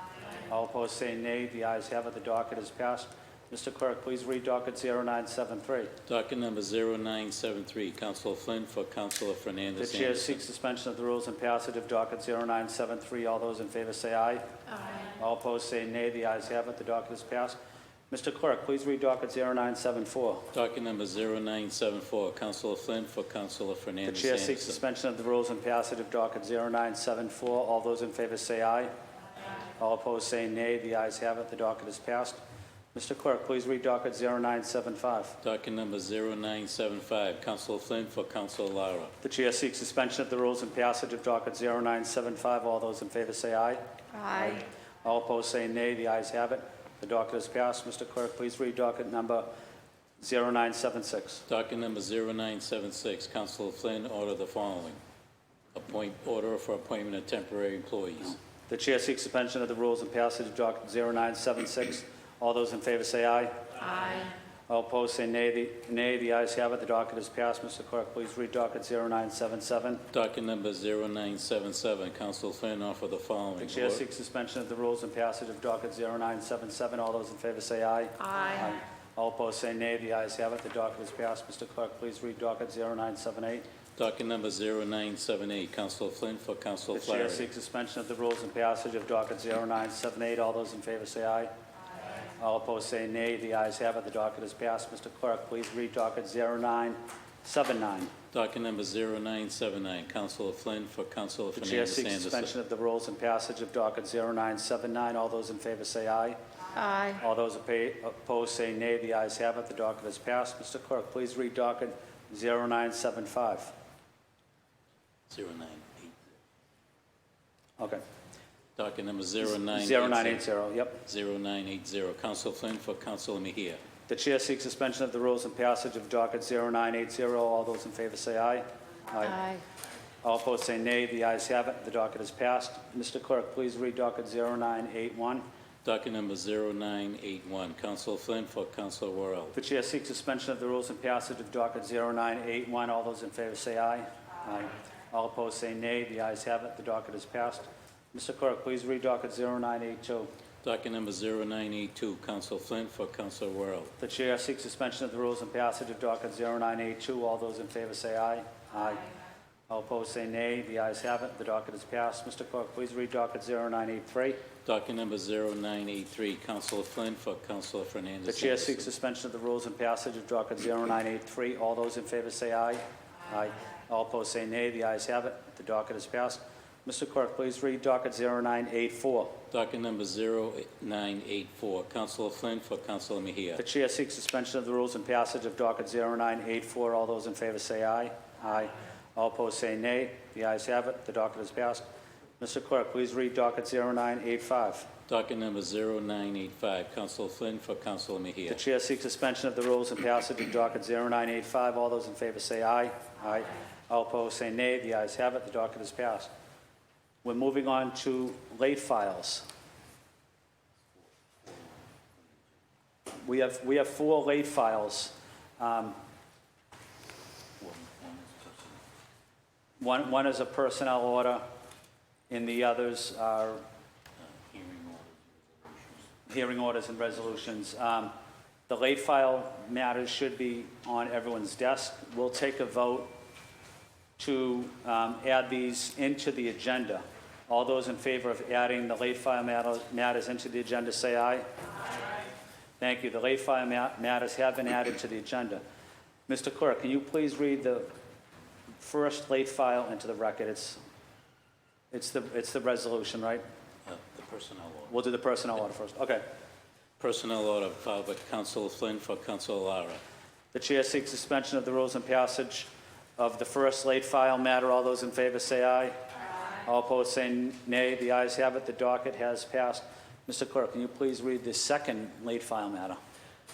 All opposed say nay. The ayes have it, the docket is passed. Mr. Clerk, please read docket 0973. Docket number 0973, Counselor Flynn for Counselor The Fernandez chair Anderson. seeks suspension of the rules and passage of docket 0973. All those in favor say aye. Aye. All opposed say nay. The ayes have it, the docket is passed. Mr. Clerk, please read docket 0974. Docket number 0974, Counselor Flynn for Counselor The Fernandez chair seeks Anderson. suspension of the rules and passage of docket 0974. All those in favor say aye. All opposed say nay. The ayes have it, the docket is passed. Mr. Clerk, please read docket 0975. Docket number 0975, Counselor Flynn for Counselor Lara. The chair seeks suspension of the rules and passage of docket 0975. All those in favor say aye. Aye. All opposed say nay. The ayes have it. The docket is passed. Mr. Clerk, please read docket number 0976. Docket number 0976, Counselor Flynn order the following. Appoint, order for appointment of temporary employees. The chair seeks suspension of the rules and passage of docket 0976. All those in favor say aye. Aye. All opposed say nay. The- Nay. The ayes have it. The docket is passed. Mr. Clerk, please read docket 0977. Docket number 0977, Counselor Flynn offer the following. The chair Or- seeks suspension of the rules and passage of docket 0977. All those in favor say aye. Aye. All opposed say nay. The ayes have it. The docket is passed. Mr. Clerk, please read docket 0978. Docket number 0978, Counselor Flynn for Counselor The chair Flaherty. seeks suspension of the rules and passage of docket 0978. All those in favor say aye. All opposed say nay. The ayes have it. The docket is passed. Mr. Clerk, please read docket 0979. Docket number 0979, Counselor Flynn for Counselor The chair Fernandez seeks suspension Anderson. of the rules and passage of docket 0979. All those in favor say aye. Aye. All those appa- opposed say nay. The ayes have it. The docket is passed. Mr. Clerk, please read docket 0975. 098. Okay. Docket number 0980. 0980, yep. 0980, Counselor Flynn for Counselor Mejia. The chair seeks suspension of the rules and passage of docket 0980. All those in favor say aye. Aye. All opposed say nay. The ayes have it. The docket is passed. Mr. Clerk, please read docket 0981. Docket number 0981, Counselor Flynn for Counselor Worrell. The chair seeks suspension of the rules and passage of docket 0981. All those in favor say aye. Aye. All opposed say nay. The ayes have it. The docket is passed. Mr. Clerk, please read docket 0982. Docket number 0982, Counselor Flynn for Counselor Worrell. The chair seeks suspension of the rules and passage of docket 0982. All those in favor say aye. Aye. All opposed say nay. The ayes have it. The docket is passed. Mr. Clerk, please read docket 0983. Docket number 0983, Counselor Flynn for Counselor Fernandez. The chair Anderson. seeks suspension of the rules and passage of docket 0983. All those in favor say aye. Aye. All opposed say nay. The ayes have it. The docket is passed. Mr. Clerk, please read docket 0984. Docket number 0984, Counselor Flynn for Counselor Mejia. The chair seeks suspension of the rules and passage of docket 0984. All those in favor say aye. Aye. All opposed say nay. The ayes have it. The docket is passed. Mr. Clerk, please read docket 0985. Docket number 0985, Counselor Flynn for Counselor The Mejia. chair seeks suspension of the rules and passage of docket 0985. All those in favor say aye. Aye. All opposed say nay. The ayes have it. The docket is passed. We're moving on to late files. We have, we have four late files. Um, One, one is a personnel order, and the others are hearing orders and resolutions. Um, The late file matters should be on everyone's desk. We'll take a vote to um, add these into the agenda. All those in favor of adding the late file matter- matters into the agenda, say aye. Thank you. The late file ma- matters have been added to the agenda. Mr. Clerk, can you please read the first late file into the record? It's, it's the, it's the resolution, right? Uh, The personnel order. We'll do the personnel order first. Okay. Personnel order filed by Counselor Flynn for Counselor Lara. The chair seeks suspension of the rules and passage of the first late file matter. All those in favor say aye. All opposed say nay. The ayes have it. The docket has passed. Mr. Clerk, can you please read the second late file matter?